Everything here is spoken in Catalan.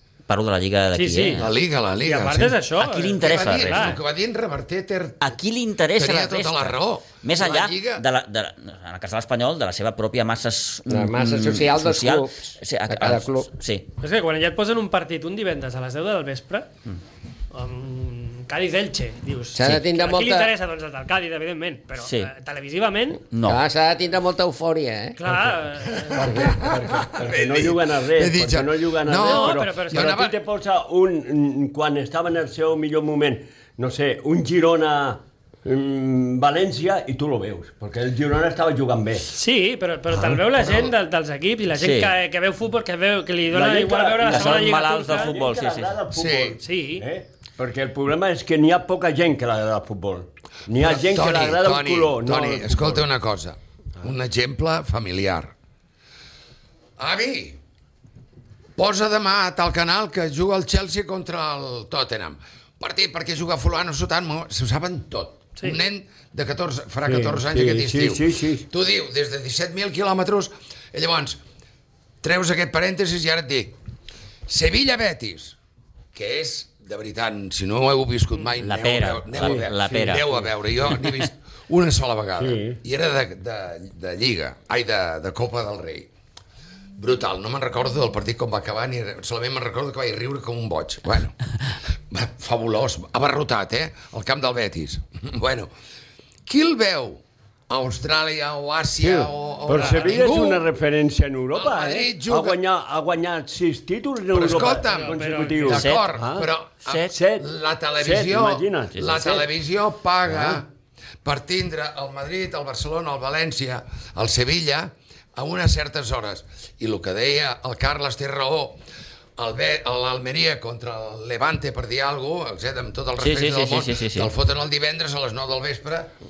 Parlo de la Lliga d'aquí, Sí, sí. eh? La Liga, la Liga. I a part és això. A qui li eh, interessa Què va dir? res, clar. El que va dir en Reverter Ter... A qui li interessa Tenia la tota resta? la raó. Més La enllà, Lliga- de la, de, la- en el cas de l'Espanyol, de la seva pròpia massa... s- mm, La massa social dels clubs, Sí, de cada club. Sí, És que quan ja et posen un partit un divendres a les 10 del vespre, Mm. amb Cádiz-Elche, dius... S'ha de tindre a molta- qui li interessa, doncs, el del Cádiz, evidentment, però Sí. sí. eh, televisivament, no. Clar, S'ha de tindre molta eufòria, eh? clar... Eh, Perquè, perquè, perquè no dit, juguen a he res, dit ja. perquè no juguen a No, res, però, però- però és però, que- a tu te posa un... Quan estava en el seu millor moment, no sé, un Girona mm, València i tu lo veus, perquè el Girona estava jugant bé. sí, però, però te'l veu la gent del, dels equips i la gent Sí. sí. que, que veu futbol, que, veu, que li dona gent igual que- veure que la segona són lliga malalts del turca. futbol. sí, La sí. gent que l'agrada el futbol. Sí. Sí, Eh? Perquè el problema és que n'hi ha poca gent que l'agrada el futbol. N'hi ha gent que l'agrada el color. no Toni, el futbol. escolta una cosa. Un exemple familiar. Avi, posa demà a tal canal que juga el Chelsea contra el Tottenham. Partit perquè juga fulano, sotano, s'ho saben tot. Sí. Sí. Un nen de 14, farà Sí, 14 anys sí, aquest sí, estiu. sí, sí. Tu diu, des de 17.000 quilòmetres, i llavors, treus aquest parèntesis i ara et dic, Sevilla-Betis, que és, de veritat, si no ho heu viscut mai, La aneu a pera, veure- aneu la- a veure, la pera. Aneu a veure, jo n'he vist una sola vegada, Sí. i era de, de, de Lliga, ai, de, de Copa del Rei. Brutal, no me'n recordo del partit com va acabar, ni re- solament me'n recordo que vaig riure com un boig. Bueno, va, fabulós, abarrotat, eh? El camp del Betis. Bueno, qui el veu? A Austràlia o Sí, Àsia o... o però a Sevilla és ningú? una referència en El Europa, eh? Madrid juga- Ha guanyat, ha guanyat sis títols en Però Europa eh, escolta'm, consecutius. Set. D'acord, Ah. però ah, Set. Set. la televisió, Set, imagina't. Sí, sí, la set. televisió paga Ah. per tindre el Madrid, el Barcelona, el València, el Sevilla a unes certes hores. I el que deia el Carles té raó, el Be- l'Almeria contra el Levante per dir alguna cosa, etc., amb tot el Sí, respecte sí, sí, del món, sí, sí, sí, sí. te'l foten el divendres a les 9 del vespre